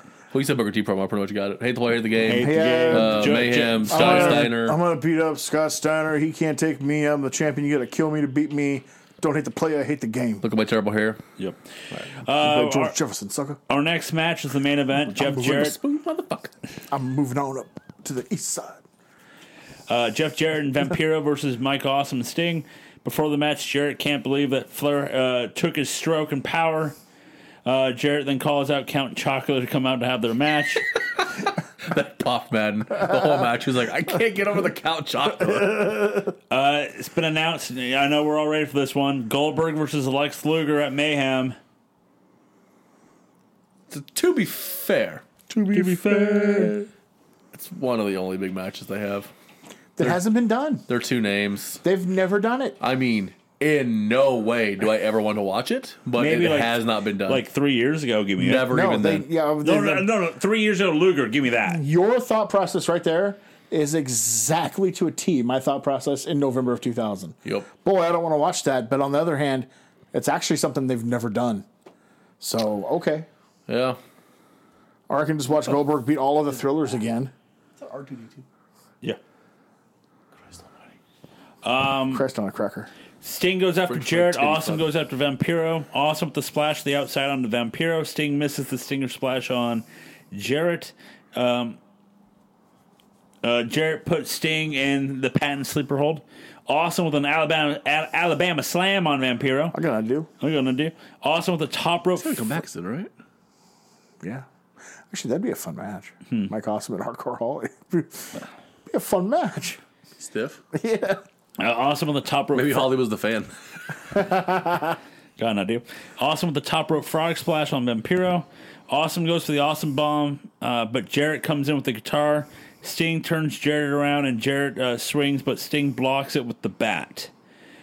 Well, you said Booker T promo. I pretty much got it. Hate the player, hate the game. Hey, yeah. Jay, uh, Jay- mayhem, Jay- Scott I'm gonna- Steiner. I'm gonna beat up Scott Steiner. He can't take me. I'm the champion. You gotta kill me to beat me. Don't hate the player. I hate the game. Look at my terrible hair. Yep. Like Uh, George our, Jefferson, sucker. our next match is the main event. Jeff Jarrett Spoon, motherfucker. I'm moving on up to the east side. Uh, Jeff Jarrett and Vampiro versus Mike Awesome and Sting. Before the match, Jarrett can't believe that Flair uh, took his stroke and power. Uh, Jarrett then calls out Count Chocula to come out to have their match. That Pop man, the whole match was like, I can't get over the couch chocolate. It's been announced. I know we're all ready for this one. Goldberg versus Lex Luger at Mayhem. To- to be fair, To be, fair, it's one of the only big matches they have. that hasn't been done. Their two names. They've never done it. I mean, in no way do I ever want to watch it, but Maybe it like- has not been done. Like three years ago, give me never No, even they, then. yeah, That. No, they've no, been- no, no, three years ago, Luger, give me that. Your thought process right there is exactly to a T my thought process in November of 2000. Yep. Boy, I don't want to watch that, but on the other hand, it's actually something they've never done. So okay, Yeah. or I can just watch Goldberg beat all of the thrillers again. Yeah. Crest on a cracker. Sting goes after Bridge for Jarrett. titty Awesome fuck. goes after Vampiro. Awesome with the splash to the outside onto Vampiro. Sting misses the Stinger splash on Jarrett. Um, uh, Jarrett puts Sting in the patent sleeper hold. Awesome with an Alabama Al- Alabama slam on Vampiro. I gotta do. What are you gonna do? Awesome with the top rope. Come back, to it, right? Yeah. Actually, that'd be a fun match. Mike Awesome and Hardcore Holly. be a fun match. Stiff. Yeah. Uh, awesome on the top rope. Maybe Holly was the fan. Got an idea. Awesome with the top rope frog splash on Vampiro. Awesome goes for the awesome bomb, uh, but Jarrett comes in with the guitar. Sting turns Jarrett around and Jarrett uh, swings, but Sting blocks it with the bat.